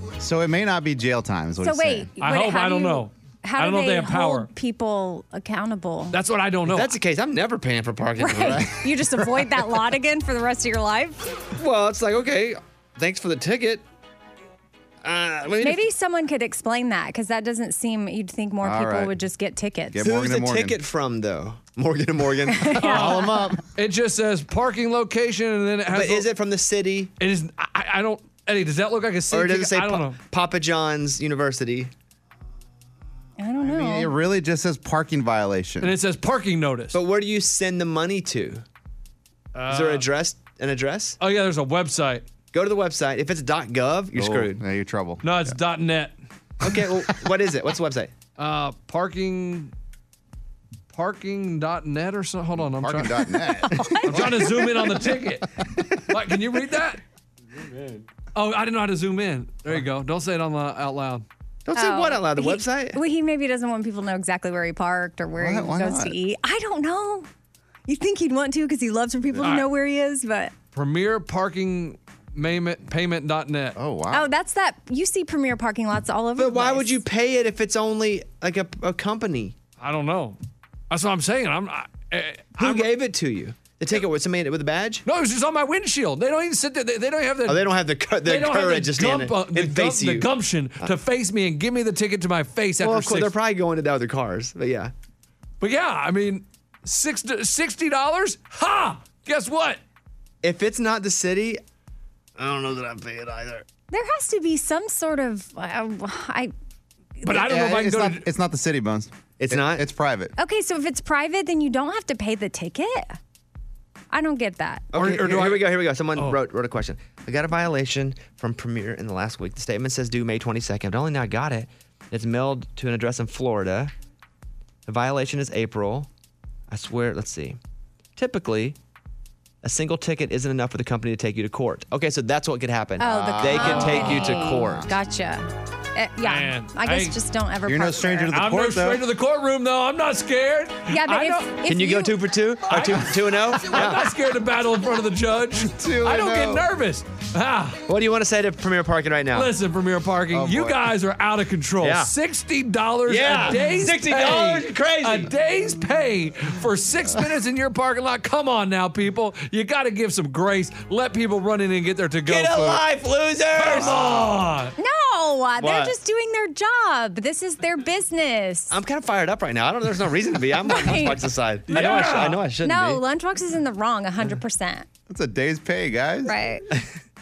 So it may not be jail time. Is what So he's wait, saying. I wait, hope- how I do don't you- know. How I do don't know if they, they have power. hold people accountable? That's what I don't know. That's the case. I'm never paying for parking. right. you just avoid that lot again for the rest of your life. Well, it's like okay, thanks for the ticket. Uh, we need to- Maybe someone could explain that because that doesn't seem. You'd think more All people right. would just get tickets. Get Who's Morgan the and Morgan. ticket from though? Morgan and Morgan. Call him up. it just says parking location, and then it has. but a- is it from the city It is. I, I don't. Eddie, does that look like a city? or does it ticket? say I don't Pa- know. Papa John's University? I don't know. It really just says parking violation. And it says parking notice. But where do you send the money to? Is there an address? An address? Uh, oh yeah, there's a website. Go to the website. If it's .gov, you're Oh, screwed. Now you're trouble. No, it's .net. Okay, well, what is it? What's the website? Uh, parking. Parking.net or something. Hold on, I'm trying. Parking.net. I'm trying to zoom in on the ticket. Like, can you read that? Oh, I didn't know how to zoom in. There you go. Don't say it on the, out loud. Don't say what out loud. The Oh. He- website. Well, he maybe doesn't want people to know exactly where he parked or where Why- why he goes to not? eat. I don't know. You think he'd want to because he loves for people All to right. know where he is, but Premier Parking Payment Payment.net. oh wow. oh, that's that. You see premier parking lots all over. But the why would place. you pay it if it's only like a, a company? I don't know. That's what I'm saying. I'm. I, I- Who I'm- gave it to you? The ticket was somebody with a badge? no, it was just on my windshield. They don't even sit there. They, they don't have the. Oh, they don't have the cou- the they don't have the courage to stand gump- in- uh, the and face gump- the you. Uh. gumption to face me and give me the ticket to my face after Well, of course, six. they're probably going to the other cars. But yeah, but yeah, I mean, six sixty dollars. Ha! Guess what? if it's not the city, I don't know that I pay it either. There has to be some sort of. Uh, I But I don't know if I can it's, go not, to. it's not the city, Bones. It's not? It's private. okay. So if it's private, then you don't have to pay the ticket. I don't get that. Oh, Okay, or do here, I- Oh. here we go. Here we go. Someone wrote wrote a question. I got a violation from Premier in the last week. The statement says due May 22nd. Not only now I got it, it's mailed to an address in Florida. The violation is April. I swear. Let's see. Typically, a single ticket isn't enough for the company to take you to court. Okay, so that's what could happen. Oh, the they could take you to company. court. Gotcha. Uh, yeah. Man, I guess I- just don't ever. You're no park stranger there. to the I'm no court, though. stranger to the courtroom, though. I'm not scared. Yeah, but I if, don't- if Can you, go two for two or two two and oh? zero? I'm not scared to battle in front of the judge. Two I don't and get oh. nervous. Ah, What do you want to say to Premier Parking right now? listen, Premier Parking, Oh, you boy. guys are out of control. Yeah. Sixty dollars Yeah. a day's $60? pay, Crazy. a day's pay for six minutes in your parking lot. Come on now, people, you got to give some grace. Let people run in and get their to-go Get a food. life, losers! Come on. No, uh, they're What? just doing their job. This is their business. I'm kind of fired up right now. I don't. There's no reason to be. I'm on Right. lunchbox aside. I know. I, sh- I know. I shouldn't no, be. Lunchbox is in the wrong 100%. That's a day's pay, guys. Right.